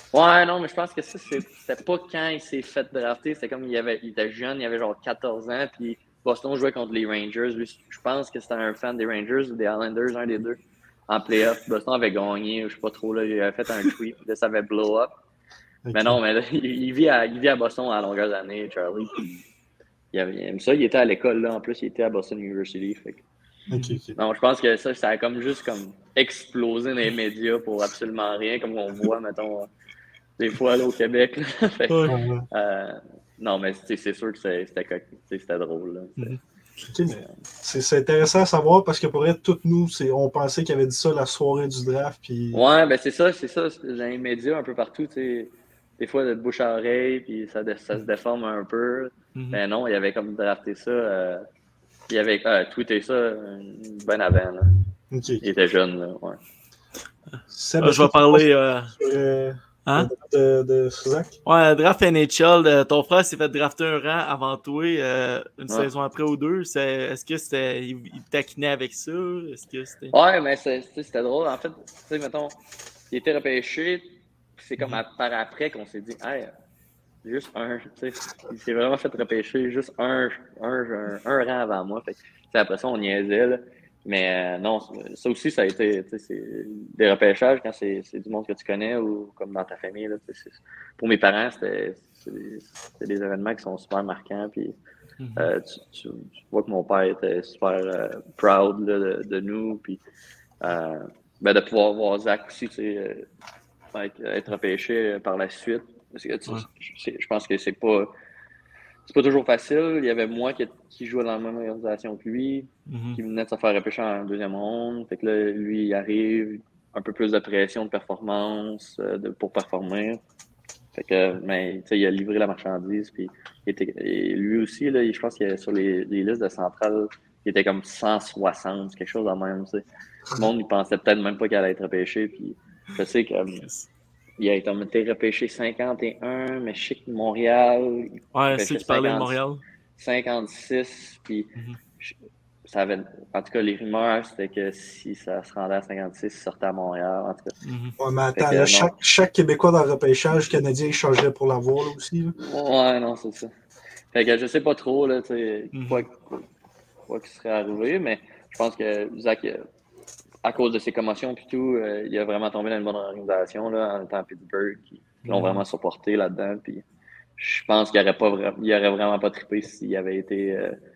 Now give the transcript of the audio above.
Ouais, non, mais je pense que ça, c'était pas quand il s'est fait drafter. C'était comme il, avait, il était jeune, il avait genre 14 ans, puis Boston jouait contre les Rangers. Lui, je pense que c'était un fan des Rangers ou des Islanders, un des deux, en playoff. Boston avait gagné, je sais pas trop, là, il avait fait un tweet, là, ça avait blow up. Mais non, mais là, il, il vit à, il vit à Boston à longueur d'année, Charlie. puis Il, avait- il aime ça, il était à l'école, là, en plus, il était à Boston University. fait que- Ok, ok. non, je pense que ça, ça a comme juste comme explosé dans les médias pour absolument rien, comme on voit, mettons, des fois là, au Québec. là. Fait que, Ouais, ouais. euh, non, mais c'est sûr que c'était drôle. Mhm. Mais C'est intéressant à savoir parce que pour être toutes nous, on pensait qu'il avait dit ça la soirée du draft. Puis... Ouais, ben c'est ça, c'est ça. Dans les médias, un peu partout, tu sais, des fois, de bouche à oreille, puis ça, ça se déforme un peu. Mhm. Mais non, il avait comme drafté ça. euh, il avait euh, tweeté ça euh, bien avant. là. Il était jeune, là, ouais. Seb, Ah, je vais parler. euh, euh, Hein? de, de Zach. Ouais, draft NHL, euh, ton frère s'est fait drafter un rang avant toi, euh, une Ouais. saison après ou deux. C'est- Est-ce que c'était. Il, taquinait avec ça? Est-ce que c'était. Ouais, mais c'était drôle. En fait, tu sais, mettons, il était repêché, puis c'est comme Mhm. à- par après qu'on s'est dit, hey, juste un, tu sais, il s'est vraiment fait repêcher juste un, un, un, un rang avant moi. Fait que, après ça, on niaisait, là. Mais euh, non, ça aussi, ça a été, tu sais, c'est des repêchages quand c'est du monde que tu connais ou comme dans ta famille, là. Pour mes parents, c'était c'est des, des événements qui sont super marquants, puis Mhm. euh, tu, tu- tu vois que mon père était super euh, proud là, de, de nous. Puis, euh, ben, de pouvoir voir Zach aussi, tu sais, euh, être, être repêché par la suite. Parce que, tu Ouais. je pense que c'est pas. C'est pas toujours facile. Il y avait moi qui, qui jouais dans la même organisation que lui, Mhm. qui venait de se faire repêcher en deuxième ronde. Fait que là, lui, il arrive, un peu plus de pression de performance euh, de, pour performer. Fait que, mais, tu sais, il a livré la marchandise, puis il était, et lui aussi, là, je pense que sur les, les listes de centrale, il était comme 160, quelque chose de même, tu sais. Le monde, il pensait peut-être même pas qu'il allait être repêché, puis je sais que, il a été été repêché 51, mais je sais que Montréal, Ouais, c'est qui parlait de 50. Montréal. 56, puis Mhm. je- ça avait, en tout cas, les rumeurs, c'était que si ça se rendait à 56, il sortait à Montréal. En tout cas, Mhm. Ouais, mais attends, que là, chaque, chaque Québécois dans le repêchage canadien échangerait pour l'avoir là, aussi. là. Ouais, non, c'est ça. Fait que je sais pas trop, là, tu sais, Mhm. quoi, quoi qui serait arrivé, mais je pense que Zach, à cause de ses commotions et tout, euh, il a vraiment tombé dans une bonne organisation, là, en étant à Pittsburgh. Ils l'ont Mhm. vraiment supporté là-dedans, puis je pense qu'il aurait pas vra- vraiment pas trippé s'il avait été euh,